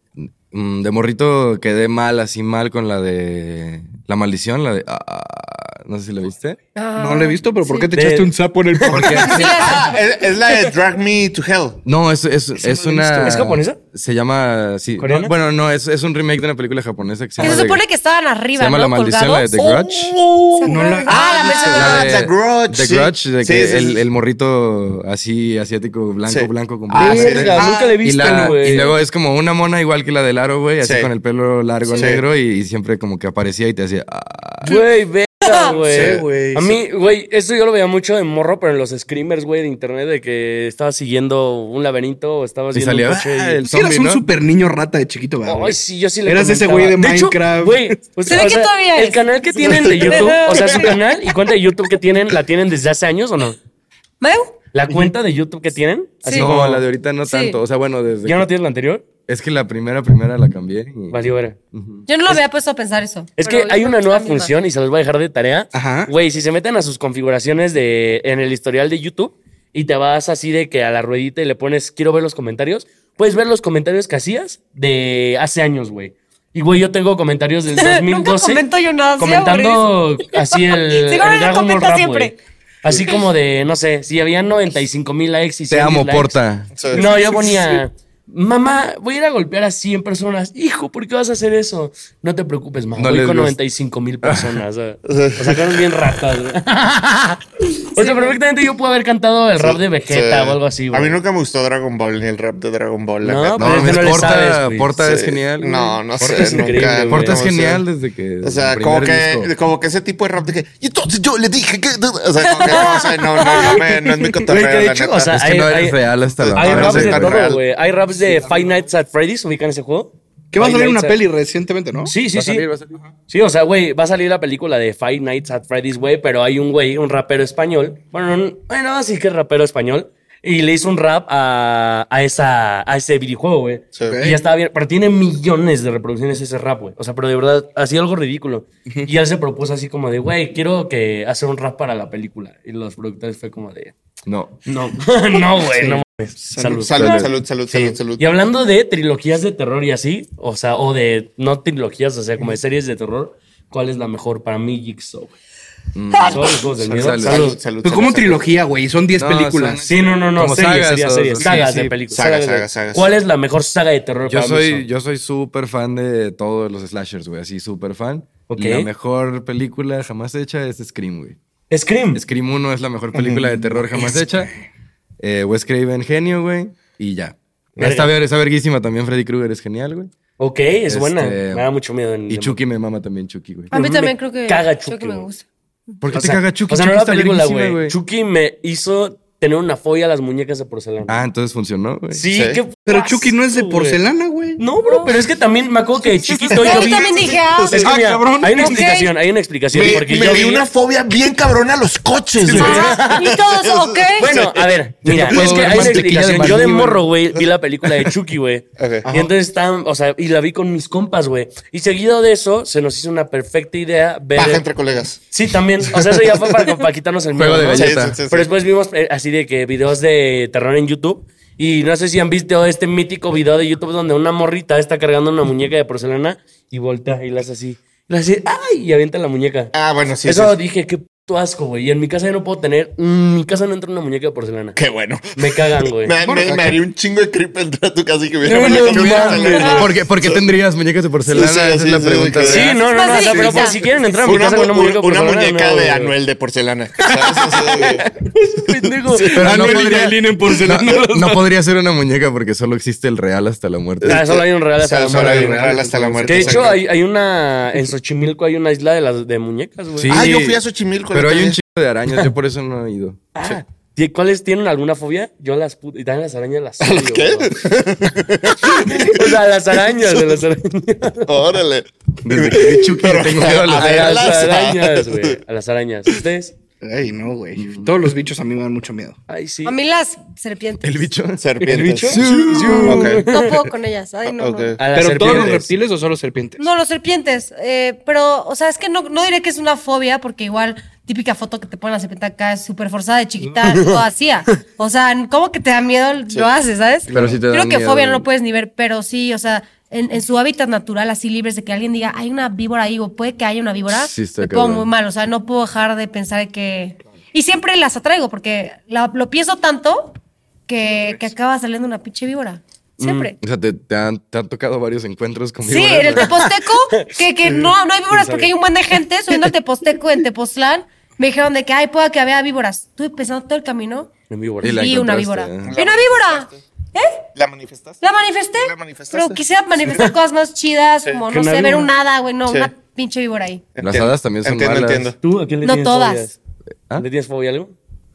Mm, De morrito quedé mal, así mal con la de. La maldición, la de. ah, no sé si la viste. No lo he visto, pero ¿por qué te De- echaste un sapo en el parque? Ah, es, es la de Drag Me to Hell. No, es, es, es una. ¿Es japonesa? Se llama. Sí. ¿Coreana? Bueno, no, es, es un remake de una película japonesa que se Que llama. se The- supone que estaban se arriba, llama ¿no? La maldición, la de Colgados. Oh, The Grudge. No la- Oh, Ah, la mesa mesa La de- The Grudge, The sí. Grudge, de Sí, que sí, sí. el, el morrito así asiático, blanco, Sí. blanco con Ah, sí. Verga, Ah, nunca le he Y, visto, la- güey. y luego es como una mona igual que la del aro, güey, así Sí. con el pelo largo Sí. negro y, y siempre como que aparecía y te hacía... ah. Güey, verga, Sí, güey. güey, A sí. mí, güey, eso yo lo veía mucho en morro, pero en los screamers, güey, de internet, de que estabas siguiendo un laberinto o estabas Y viendo salía un coche. "Ah, y- el Sí, eras zombie, un ¿no? super niño rata de chiquito, ¿verdad? Ay, sí, yo sí le Ah, Eras ese comentaba. güey de hecho, Minecraft. güey, o sea, Se ve o que sea, todavía El es. canal que tienen de YouTube, o sea, su canal y cuenta de YouTube que tienen, ¿la tienen desde hace años o no? ¿Meu? ¿La cuenta de YouTube que tienen? Así Sí. No, como la de ahorita no Sí. tanto. O sea, bueno, desde... ¿Ya no que- tienes la anterior? Es que la primera, primera la cambié. y- Valió ver. Yo no lo había puesto a pensar eso. Es pero que yo hay creo una es nueva la misma. función y se los voy a dejar de tarea. Ajá. Güey, si se meten a sus configuraciones de, en el historial de YouTube y te vas así de que a la ruedita y le pones quiero ver los comentarios, puedes ver los comentarios que hacías de hace años, güey. Y güey, yo tengo comentarios del 2012. Nunca comento yo nada, sí, Comentando así el, el Seguro lo Dragon Ball comenta Rap, siempre. güey. Así como de, no sé, si había 95 mil likes y Te 100,000 amo, likes. Porta. No, yo ponía, mamá, voy a ir a golpear a 100 personas. Hijo, ¿por qué vas a hacer eso? No te preocupes, mamá. No voy les con gusta. 95 mil personas. ¿sabes? O sea, quedaron bien ratas. güey. o sea, perfectamente yo puedo haber cantado el rap de Vegeta Sí. o algo así, A güey. mí nunca me gustó Dragon Ball ni el rap de Dragon Ball. la No, neta. pero es que mames, no le Porta, sabes, güey. Porta es Sí. genial. güey. No, no Porta sé. es nunca- increíble, güey. Porta es no sé. genial desde que... O sea, el como primer que, disco. como que ese tipo de rap de que, y entonces yo le dije que, o sea, como que, no, o sea, no, no, no, me- no es mi Güey, cotorreo, que de la hecho, neta. o sea, Es que hay, no eres hay- real hasta la hay madre, raps sí, de tan todo, real. güey. Hay raps de Five Nights at Freddy's, ubican ese juego. Que va a Five salir una Nights at- peli recientemente, ¿no? Sí, sí, Va a sí. salir, va a salir. Sí, o sea, güey, va a salir la película de Five Nights at Freddy's, güey, pero hay un güey, un rapero español. Bueno, un- bueno, sí que es rapero español. Y le hizo un rap a, a esa, a ese videojuego, güey. Sí. Y ya estaba bien. Pero tiene millones de reproducciones ese rap, güey. O sea, pero de verdad, hacía algo ridículo. Y él se propuso así como de, güey, quiero que hacer un rap para la película. Y los productores fue como de, No. no, no, güey, no mames. Salud. Salud, salud, salud, salud, salud. Y hablando de trilogías de terror y así, o sea, o de no trilogías, o sea, como de series de terror, ¿cuál es la mejor para mí, Jigsaw? ¿Son los juegos del miedo? Sal- Salud, Salud. sal- salud. Pues salud, como salud. trilogía, güey. Son 10 No, películas. son- Sí, no, no, no, Como series, sagas, series, o- series, sí, sagas sí. de películas. Sagas, de- sagas, sagas. ¿Cuál es la mejor saga de terror Yo para soy, mí? yo soy súper fan de todos los slashers, güey. Así, súper fan. Ok. La mejor película jamás hecha es Scream, güey. Yo... Scream. Scream 1 es la mejor película de terror jamás hecha. Eh, Wes Craven, genio, güey. Y ya. Verga. Está, ver- está verguísima también. Freddy Krueger es genial, güey. Ok, es Este, buena. Me da mucho miedo. En, Y Chucky me mama también, Chucky, güey. A mí me también creo que. caga creo que Chucky, me güey. gusta. ¿Por qué O te sea, caga Chucky? O sea, no era Chucky está película, verguísima, güey. Chucky me hizo tener una folla a las muñecas de porcelana. Ah, entonces funcionó, güey. sí, sí. qué Pero asco, Chucky no es de güey. porcelana, güey. No, bro, pero es que también me acuerdo que de chiquito yo Yo vi. Pues también dije, ah, Es que Ah, mira, cabrón. hay una Ok. explicación, hay una explicación. Me, porque me yo dio una fobia bien cabrona a los coches, güey. Ajá, Ah, y todos, ok. Bueno, a ver, mira, puedo es que ver hay una mantequilla de explicación. maní, Yo de güey. morro, güey, vi la película de Chucky, güey. Ok. Y entonces estaban, o sea, y la vi con mis compas, güey. Y seguido de eso, se nos hizo una perfecta idea ver. Paja entre colegas. Sí, también. O sea, eso ya fue para, para quitarnos el miedo. Juego de ¿no? galleta. Sí, sí, sí, sí. Pero después vimos eh, así de que videos de terror en YouTube. Y no sé si han visto este mítico video de YouTube donde una morrita está cargando una muñeca de porcelana y voltea y la hace así. Y la hace, ¡ay! Y avienta la muñeca. Ah, bueno, sí. Eso sí, sí. dije, qué puto asco, güey. Y en mi casa yo no puedo tener. En mi casa no entra una muñeca de porcelana. Qué bueno. Me cagan, güey. Me, me, me haría un chingo de creep entrar a tu casa y que hubiera No, una no, que hubiera mames. salido. ¿Por qué, por qué tendrías muñecas de porcelana? Sí, sí, Esa sí, es la sí, pregunta. sí, güey. Sí, no, no, no. Más o sea, pero delicada. por si quieren entrar a mi Una, casa con una mu- muñeca de una porcelana. muñeca no, de güey. Anuel de porcelana. ¿sabes? O sea, Pendejo. Pero Ah, no Manuel y podría, Maylin en porcelana. no- no podría ser una muñeca porque solo existe el real hasta la muerte. Ah, solo hay un real o hasta sea, la solo muerte, hay güey. real hasta la muerte. Que de hecho exacto. hay, hay una. En Xochimilco hay una isla de las de muñecas, güey. Sí, Ah, yo fui a Xochimilco. Pero la hay un otra chingo de arañas, yo por eso no he ido. Ah, ¿tie- ¿Cuáles tienen alguna fobia? Yo las pu- y también las arañas las odio, ¿Qué? güey. O sea, las arañas, de las arañas. vez. Órale. Desde que vi Chucky Pero- le tengo miedo a a las ver, arañas. A las las- arañas, güey. A las arañas. ¿Ustedes? Ay, no, güey. Todos los bichos a mí me dan mucho miedo. Ay, sí. A mí las serpientes. El bicho. Serpientes. Ok. No puedo con ellas. Ay, no. no. Ok. A ¿Pero todos los las serpientes. reptiles o solo serpientes? No, los serpientes. eh, pero, o sea, es que no, no diré que es una fobia, porque igual típica foto que te ponen la serpiente acá es súper forzada de chiquita, lo hacía. O sea, como que te da miedo, lo haces, ¿sabes? Pero sí te da Creo que miedo. fobia no lo puedes ni ver, pero sí, o sea, en, en su hábitat natural, así libres de que alguien diga, hay una víbora ahí, o puede que haya una víbora. Sí, está me pongo cabrón. muy mal, o sea, no puedo dejar de pensar que. Y siempre las atraigo, porque la- lo pienso tanto que, que acaba saliendo una pinche víbora. Siempre. O sea, te, te han, te han tocado varios encuentros conmigo. Sí, en el Teposteco, que, que no, no hay víboras porque hay un buen de gente subiendo al Teposteco en Tepoztlán. Me dijeron de que, ay, pueda que había víboras. Estuve pensando todo el camino En víboras. Y la y una víbora. encontraste, ¡Vi una víbora! ¿Eh? ¿La manifestaste? ¿La manifesté? La manifestaste. Pero quisiera manifestar cosas más chidas, como, Que no una sé, ver víbora. un hada, güey, no, Sí. una pinche víbora ahí. Las hadas también son entiendo, malas. Entiendo, ¿Tú a quién le No tienes todas. fobias? ¿Ah? ¿Le tienes fobia a algo?